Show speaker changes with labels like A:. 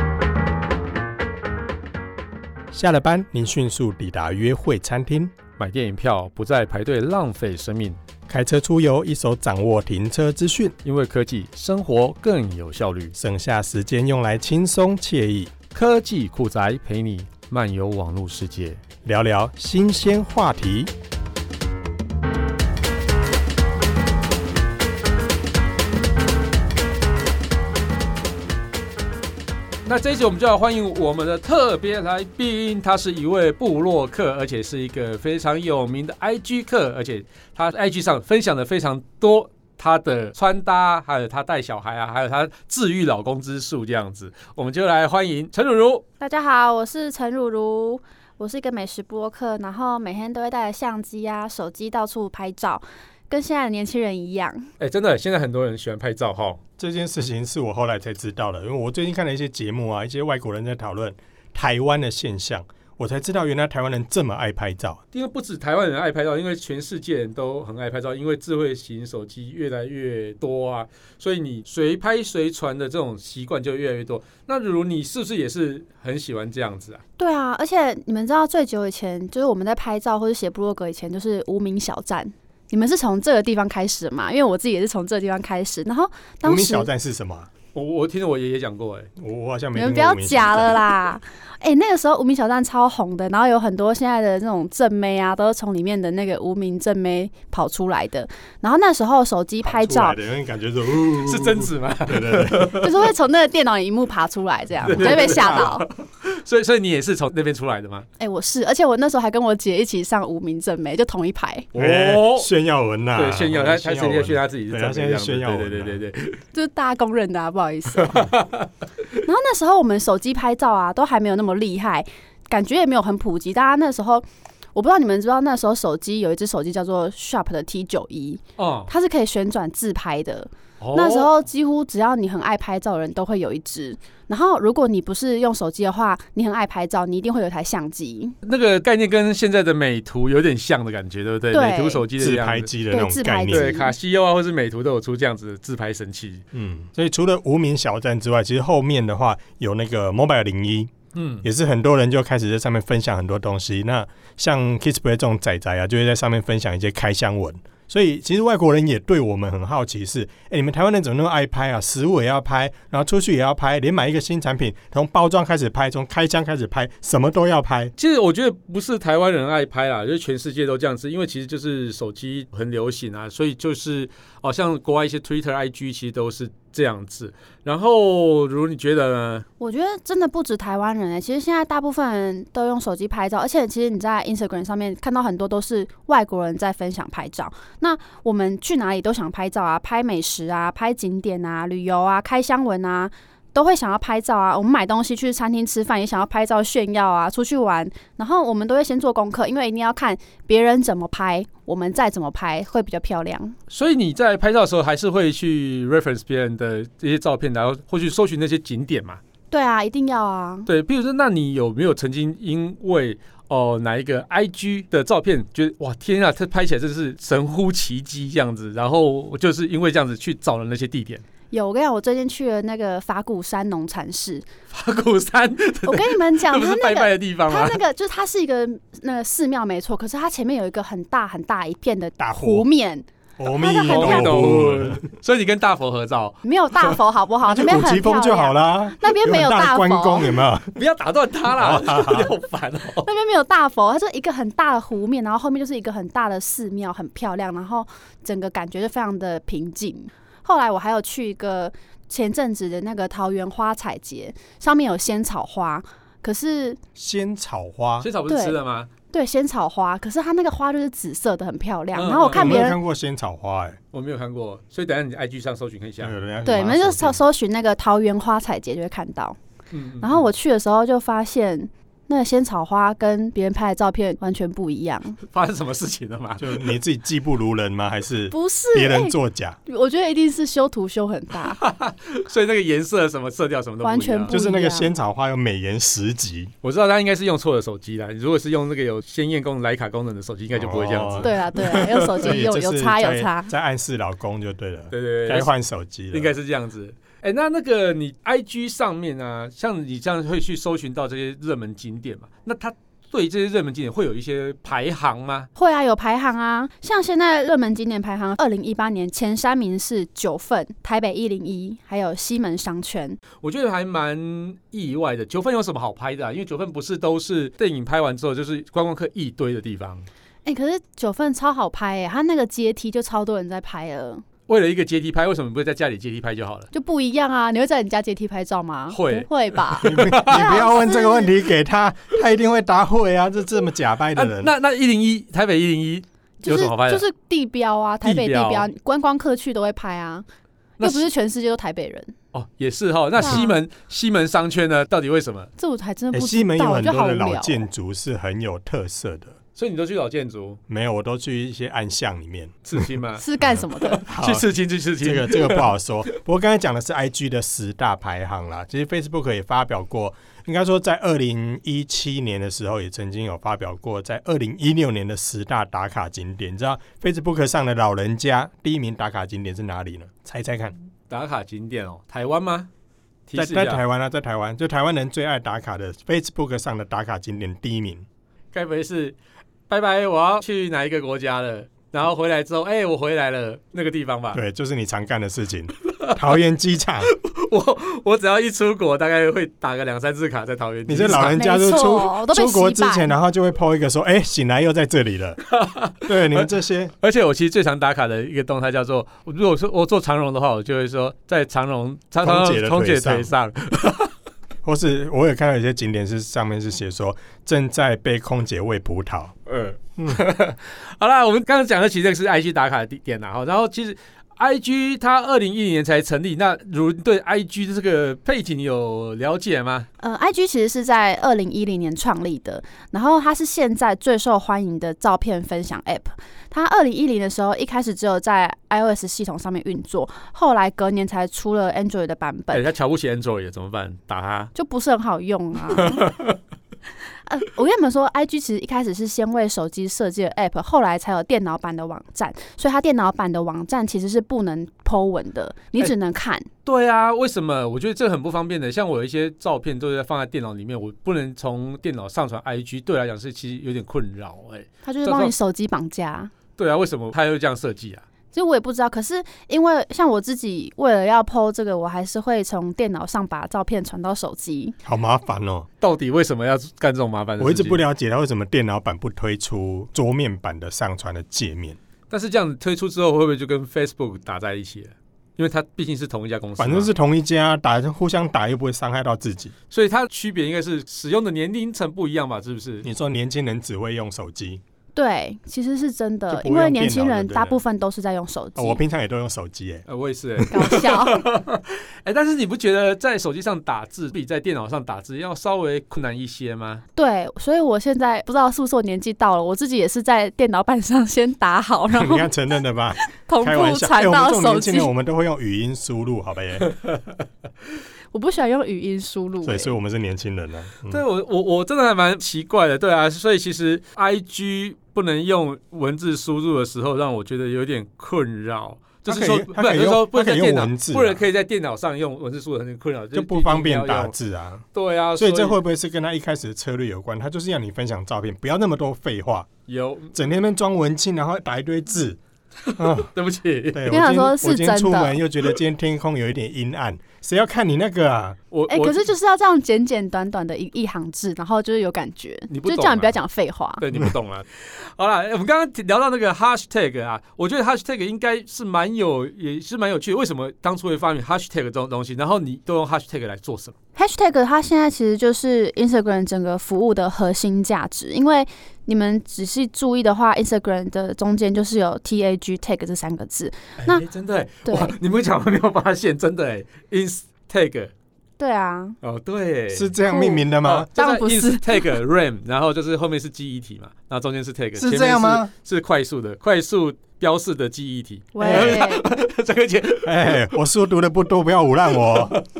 A: 下了班，您迅速抵达约会餐厅，
B: 买电影票不再排队浪费生命，
A: 开车出游，一手掌握停车资讯，
B: 因为科技生活更有效率。
A: 省下时间用来轻松惬意
B: 科技酷宅陪你漫游网络世界。
A: 聊聊新鲜话题。
B: 那这一集我们就要欢迎我们的特别来宾，他是一位布洛克，而且是一个非常有名的 IG 客，而且他 IG 上分享的非常多。他的穿搭，还有他带小孩啊，还有他治愈老公之术这样子，我们就来欢迎陈汝如。
C: 大家好，我是陈汝如，我是一个美食播客，然后每天都会带着相机啊、手机到处拍照，跟现在的年轻人一样。
B: 哎、真的，现在很多人喜欢拍照哈。
A: 这件事情是我后来才知道的，因为我最近看了一些节目啊，一些外国人在讨论台湾的现象，我才知道原来台湾人这么爱拍照。
B: 因为不止台湾人爱拍照，因为全世界人都很爱拍照，因为智慧型手机越来越多啊，所以你随拍随传的这种习惯就越来越多。那如你是不是也是很喜欢这样子啊？
C: 对啊，而且你们知道最久以前，就是我们在拍照或者写部落格以前，就是无名小站。你们是从这个地方开始嘛？因为我自己也是从这个地方开始，然后
A: 无
C: 当
A: 名
C: 时
A: 小站是什么啊？
B: 我我听着我爷爷讲过、欸，哎，
A: 我我好像没
C: 你
A: 听过
C: 们不要
A: 无名小
C: 假
A: 站
C: 了啦！哎、那个时候无名小站超红的，然后有很多现在的那种正妹啊，都是从里面的那个无名正妹跑出来的。然后那时候手机拍
A: 跑
C: 照
A: 出来的，有点感觉说，呜
B: 是真，子吗？
A: 对对对，
C: 就是会从那个电脑荧幕爬出来，这样
B: 对
C: 我就会被吓到。
B: 所以所以你也是从那边出来的吗？
C: 哎、我是，而且我那时候还跟我姐一起上无名正妹，就同一排，
A: 哎
B: 哦
A: 炫耀文呐，哎
B: 对，炫耀他，他直接炫耀
A: 耀
B: 他自己是
A: 对
B: 长
A: 他
B: 怎
A: 现在
B: 样
A: 是
B: 子
A: 炫耀
B: 对
A: 我
B: 对
A: 们
B: 对对对。
C: 就是大家公认的啊，不好意 思哦、然后那时候我们手机拍照啊，都还没有那么厉害，感觉也没有很普及。大家那时候，我不知道你们知道，那时候手机有一只手机叫做 Sharp 的 T 九一，
B: 哦，
C: 它是可以旋转自拍的。
B: 哦
C: 那时候几乎只要你很爱拍照的人都会有一支。然后如果你不是用手机的话，你很爱拍照，你一定会有一台相机。
B: 那个概念跟现在的美图有点像的感觉，对不对？
C: 对
B: 美图手机的
A: 自
B: 样子
A: 拍机的那
C: 对
A: 种
C: 自
A: 概
C: 拍机
B: 对
A: 念，
B: 卡西欧啊，或是美图都有出这样子的自拍神器。
A: 嗯，所以除了无名小站之外，其实后面的话有那个 Mobile 零一，
B: 嗯，
A: 也是很多人就开始在上面分享很多东西。那像 Kissplay 这种仔仔啊，就会在上面分享一些开箱文。所以其实外国人也对我们很好奇是，哎、你们台湾人怎么那么爱拍啊？食物也要拍，然后出去也要拍，连买一个新产品，从包装开始拍，从开箱开始拍，什么都要拍。
B: 其实我觉得不是台湾人爱拍啦，就是全世界都这样子，因为其实就是手机很流行啊，所以就是哦，像国外一些 Twitter、IG 其实都是这样子。然后，如你觉得呢？
C: 我觉得真的不止台湾人哎、其实现在大部分人都用手机拍照，而且其实你在 Instagram 上面看到很多都是外国人在分享拍照。那我们去哪里都想拍照啊，拍美食啊，拍景点啊，旅游啊，开箱文啊，都会想要拍照啊。我们买东西去餐厅吃饭也想要拍照炫耀啊，出去玩，然后我们都会先做功课，因为一定要看别人怎么拍，我们再怎么拍会比较漂亮。
B: 所以你在拍照的时候，还是会去 reference 别人的这些照片，然后或去搜寻那些景点嘛？
C: 对啊，一定要啊。
B: 对，比如说，那你有没有曾经因为哦、哪一个 IG 的照片，觉得哇天啊，它拍起来真是神乎其技这样子，然后就是因为这样子去找了那些地点，
C: 有，我跟你讲，我最近去了那个法鼓山农产市，
B: 法鼓山，
C: 我跟你们讲，
B: 那不
C: 他
B: 是
C: 那
B: 拜
C: 个
B: 拜的地方吗
C: 它？那个就是它是一个那个寺庙没错，可是它前面有一个很大很大一片的
A: 大
C: 湖
A: 湖，
C: 面，
A: 阿
C: 那个很
B: 懂
C: 漂
B: 懂
C: 亮
A: 陀
B: 懂，所以你跟大佛合照，
C: 没有大佛好 不好？那
A: 就
C: 啊边
A: 古
C: 很
A: 奇
C: 漂
A: 峰就好
C: 亮，
A: 啦。
C: 那边没
A: 很大
C: 大
A: 的
C: 佛，
A: 关公有没有？
B: 不要打断他 啦，你好烦哦。
C: 那边没有大佛，它是一个很大的湖面，然后后面就是一个很大的寺庙，很漂亮，然后整个感觉就非常的平静。后来我还有去一个前阵子的那个桃园花彩节，上面有仙草花，可是
A: 仙草花
B: 仙草不是吃的吗？
C: 对对仙草花，可是它那个花就是紫色的，很漂亮。
B: 嗯
C: 然后
B: 嗯
C: 我看
A: 我没
C: 别
A: 有
C: 人
A: 看过仙草花，哎，
B: 我没有看过，所以等一下你 IG 上搜寻看一下。嗯
A: 有人家
C: 对，你们就搜
A: 手
C: 搜寻那个桃园花彩节就会看到。
B: 嗯嗯
C: 然后我去的时候就发现，那个仙草花跟别人拍的照片完全不 一样。
B: 发生什么事情了嘛？
A: 就你自己技不如人 吗？还是
C: 不是
A: 别人作假？
C: 欸我觉得一定是修图修很 大，
B: 所以那个颜色、什么色调、什么都不一样
C: 完全不
A: 就是那
C: 一
A: 个
C: 样
A: 仙草花有美颜十级，
B: 我知道他应该是用错了手机啦。如果是用那个有鲜艳功能、徕卡功能的手机，应该就不会这样子。
A: 哦
C: 对啊对啊，有手
A: 所
C: 机
A: 以
C: 有
A: 这
C: 有
A: 是
C: 差有
A: 在
C: 差。
A: 在暗示老公就对了，
B: 对对
A: 该
B: 对，
A: 换手机了，
B: 应该是这样子。哎、那那个你 IG 上面啊，像你这样会去搜寻到这些热门景点嘛？那它对这些热门景点会有一些排行吗？
C: 会啊，有排行啊，像现在热门景点排行，二零一八年前三名是九份、台北一零一，还有西门商圈。
B: 我觉得还蛮意外的。九份有什么好拍的、啊？因为九份不是都是电影拍完之后就是观光客一堆的地方，
C: 哎、可是九份超好拍哎、它那个阶梯就超多人在拍了，
B: 为了一个阶梯拍，为什么不会在家里阶梯拍就好了？
C: 就不一样啊！你会在你家阶梯拍照吗？
B: 会
C: 不会吧？
A: 你不你不要问这个问题给他，他一定会答会啊！这这么假掰的人，
B: 那那那一零一台北一零一
C: 就
B: 有什
C: 是
B: 么好拍的？
C: 就是地标啊，台北
B: 地
C: 地
B: 标
C: 标，观光客去都会拍啊，
B: 那
C: 又不是全世界都台北人，
B: 哦，也是哈。那
C: 对啊
B: 西门、西门商圈呢？到底为什么？
C: 这我还真的
A: 欸
C: 不
A: 西
C: 知
A: 门有
C: 道，我
A: 很
C: 就
A: 多
C: 好
A: 的
C: 无
A: 老
C: 聊。
A: 建筑是很有特色的，
B: 所以你都去老建筑
A: 没有，我都去一些暗巷里面。
B: 刺青吗？
C: 是干什么的？
A: 好啊
B: 去刺青，去刺青。
A: 这个这个不好说。 不过刚才讲的是 IG 的十大排行啦，其实 Facebook 也发表过，应该说在二零一七年的时候也曾经有发表过，在二零一六年的十大打卡景点。你知道 Facebook 上的老人家第一名打卡景点是哪里呢？猜猜看，
B: 打卡景点哦，台湾吗？提
A: 在
B: 示一
A: 在
B: 下，
A: 台湾啊，在台湾，就台湾人最爱打卡的 Facebook 上的打卡景点第一名。
B: 该不会是拜拜？我要去哪一个国家了？然后回来之后，哎、我回来了，那个地方吧。
A: 对，就是你常干的事情，桃园机场。
B: 我我只要一出国，大概会打个两三次卡在桃园机
A: 你
B: 场。
A: 这老人
C: 没
A: 家就
C: 错，
A: 出
C: 我都被
A: 出国之
C: 洗版
A: 前，啊然后就会 PO 一个说：“哎、醒来又在这里了。”对，你们这些
B: 而且我其实最常打卡的一个动态叫做，我如果说我做长荣的话，我就会说在长荣长
A: 空
B: 长
A: 姐的
B: 空姐
A: 腿上
B: 腿上，
A: 或是我有看到有些景点是上面是写说正在被空姐喂葡萄。
B: 嗯， 好啦，我们刚刚讲的其实这个是 IG 打卡的地点啦，啊哈，然后其实 IG 它二零一零年才成立，那如对 IG 这个背景有了解吗？
C: 呃，IG 其实是在二零一零年创立的，然后它是现在最受欢迎的照片分享 App。它二零一零的时候一开始只有在 iOS 系统上面运作，后来隔年才出了 Android 的版
B: 哎、
C: 本，
B: 他瞧不起 Android 怎么办？打他，
C: 就不是很好用 啊。呃，我跟你们说，IG 其实一开始是先为手机设计的 App，后来才有电脑版的网站，所以它电脑版的网站其实是不能 Po 文的，你
B: 哎
C: 只能看。
B: 对啊，为什么？我觉得这很不方便的。像我有一些照片都是放在电脑里面，我不能从电脑上传 IG，对我来讲是其实有点困扰、哎，
C: 它就是
B: 这
C: 帮
B: 这
C: 你手机绑架。
A: 哎
B: 对啊，为什么他又这样设计啊？
C: 其实我也不知道，可是因为像我自己，为了要 PO 这个，我还是会从电脑上把照片传到手机。
A: 好麻烦哦！
B: 到底为什么要干这种麻烦
C: 嗯
B: 的事情？
A: 我一直不了解他为什么电脑版不推出桌面版的上传的界面，
C: 啊
B: 但是这样推出之后，会不会就跟 Facebook 打在一起了？因为它毕竟是同一家公司嘛，
A: 反正是同一家打，互相打又不会伤害到自己。
B: 所以它区别应该是使用的年龄层不一样吧？是不
C: 嗯
B: 是？
A: 你说年轻人只会用手机，
C: 对，其实是真
A: 就
C: 的，
A: 不
C: 因
A: 会
C: 为
A: 用
C: 年
A: 电
C: 轻
A: 脑
C: 人
A: 就对
C: 大
A: 了
C: 部分都是在用手机。
A: 哦我平常也都用手机耶。
B: 呃，我也是、欸，
C: 搞笑，
B: 哎、但是你不觉得在手机上打字比在电脑上打字要稍微困难一些吗？
C: 对，所以我现在不知道是不是我年纪到了，我自己也是在电脑板上先打好， 然后
A: 你看承认的吧？
C: 同
A: 开玩
C: 步
A: 笑，哎
C: 传
A: 我们
C: 到
A: 这种
C: 手
A: 年轻
C: 机
A: 人，。我们都会用语音输入，好吧耶？
C: 我不喜欢用语音输入、
A: 所以，
C: 欸
A: 所以我们是年轻人呢、嗯
B: 对我，我我真的还蛮奇怪的，对啊，所以其实 I G 不能用文字输入的时候，让我觉得有点困扰。就
A: 它
B: 是
A: 可以
B: 说，
A: 它
B: 不
A: 可
B: 就是说不能
A: 以用它
B: 在
A: 可以用
B: 电脑
A: 文，字啊
B: 不能可以在电脑上用文字输入很困扰，
A: 就不
B: 一定
A: 方便
B: 要
A: 打
B: 用。
A: 字啊。
B: 对
C: 呃
B: 啊，
A: 所以这会不会是跟他一开始的策略有关？他就是要你分享照片，不要那么多废话，
B: 有
A: 整天在那边装文青，然后打一堆字。啊，
B: 对不起，
A: 对，我
C: 你想
A: 今
C: 说
A: 我
C: 是
A: 今天
C: 真
A: 出
C: 的
A: 门又觉得今天天空有一点阴暗，谁要看你那个啊？
B: 我
C: 哎、
B: 我
C: 可是就是要这样简简短短的一一行字，然后就是有感觉，
B: 你不
C: 就
B: 懂
C: 叫你不要
B: 啊
C: 讲废话。
B: 对你不懂了。啊 好了，我们刚刚聊到那个 hashtag 啊，我觉得 hashtag 应该是蛮有，也是蛮有趣的。为什么当初会发明 hashtag 这种东西？然后你都用 hashtag 来做什么？
C: hashtag 它现在其实就是 Instagram 整个服务的核心价值，因为你们仔细注意的话，Instagram 的中间就是有 tag tag 这三个字。那
B: 哎真
A: 欸
B: 的哎
C: 对
B: 哇，你们讲我没有发现，真的哎，ins tag
C: 对啊，
B: 哦，对，
A: 是这样命名的吗
B: 哦？就
C: 当然不
B: ins
C: 是
B: tag ram，然后就是后面是记忆体嘛，然后中间是 tag，
A: 是这
B: 前面
A: 样？吗？
B: 是是快速的，快速标示的记忆体。
C: 喂，哎、
B: 这个姐，
A: 哎、我书读的不多，不要诬赖 我。